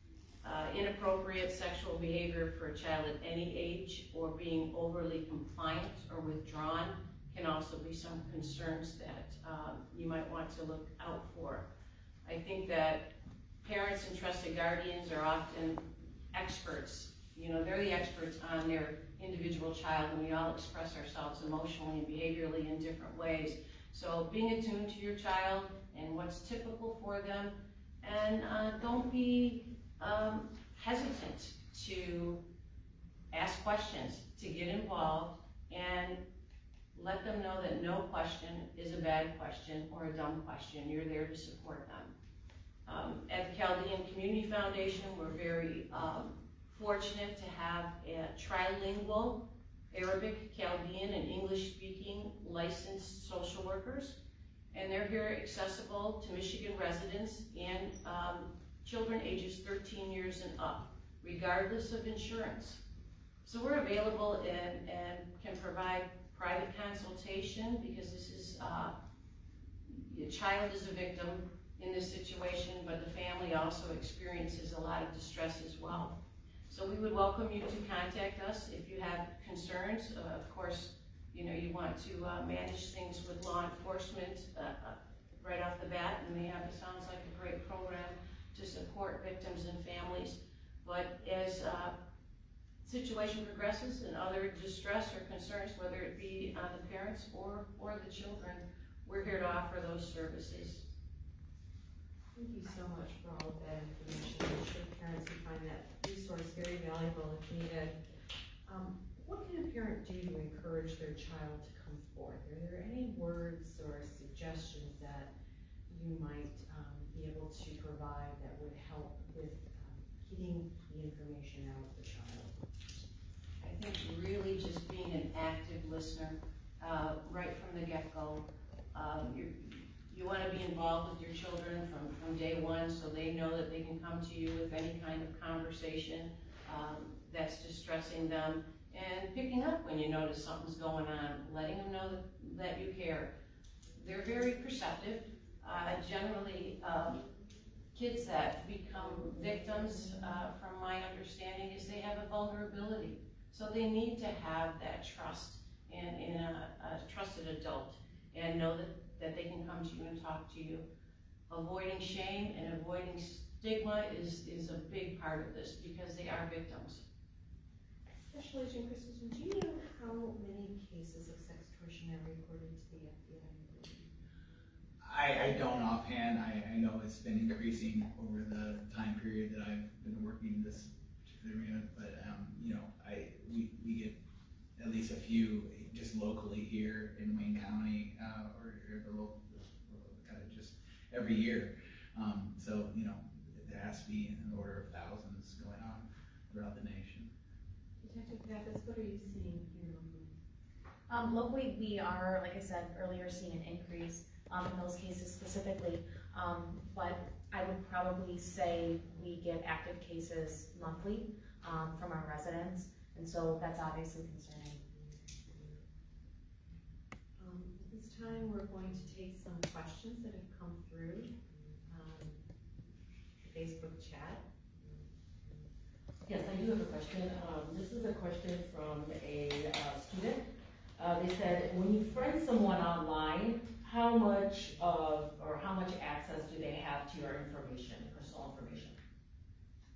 Uh, inappropriate sexual behavior for a child at any age or being overly compliant or withdrawn can also be some concerns that um, you might want to look out for. I think that parents and trusted guardians are often experts. You know, they're the experts on their individual child and we all express ourselves emotionally and behaviorally in different ways. So being attuned to your child, and what's typical for them. And uh, don't be um, hesitant to ask questions, to get involved, and let them know that no question is a bad question or a dumb question. You're there to support them. Um, at the Chaldean Community Foundation, we're very um, fortunate to have a trilingual Arabic, Chaldean, and English-speaking licensed social workers and they're here accessible to Michigan residents and um, children ages 13 years and up, regardless of insurance. So we're available and, and can provide private consultation because this is, uh, a child is a victim in this situation, but the family also experiences a lot of distress as well. So we would welcome you to contact us if you have concerns. Uh, of course, you know, you want to uh, manage things with law enforcement uh, uh right off the bat, and they have, it sounds like a great program to support victims and families. But as uh, situation progresses and other distress or concerns, whether it be on the parents or, or the children, we're here to offer those services. Thank you so much for all of that information. I'm sure parents will find that resource very valuable if needed. Um, what can a parent do to encourage their child to come forth? Are there any words or suggestions that you might um, be able to provide that would help with um, getting the information out to the child? I think really just being an active listener uh, right from the get-go. Um, you want to be involved with your children from, from day one so they know that they can come to you with any kind of conversation um, that's distressing them and picking up when you notice something's going on, letting them know that, that you care. They're very perceptive. Uh, generally, um, kids that become victims, uh, from my understanding, is they have a vulnerability. So they need to have that trust in, in a, a trusted adult and know that that they can come to you and talk to you. Avoiding shame and avoiding stigma is, is a big part of this because they are victims. Special Agent Christensen, do you know how many cases of sextortion are reported to the FBI? I, I don't offhand. I, I know it's been increasing over the time period that I've been working in this particular area, but um, you know, I we, we get at least a few just locally here in Wayne County uh, or, the local, kind of just every year. Um, so, you know, there has to be an order of thousands going on throughout the nation. Detective Pappas, what are you seeing here locally? Um, locally, we are, like I said earlier, seeing an increase um, in those cases specifically. Um, but I would probably say we get active cases monthly um, from our residents, and so that's obviously concerning. Time, we're going to take some questions that have come through um, the Facebook chat. Yes, I do have a question. Um, this is a question from a uh, student. Uh, they said, when you friend someone online, how much of, or how much access do they have to your information, personal information?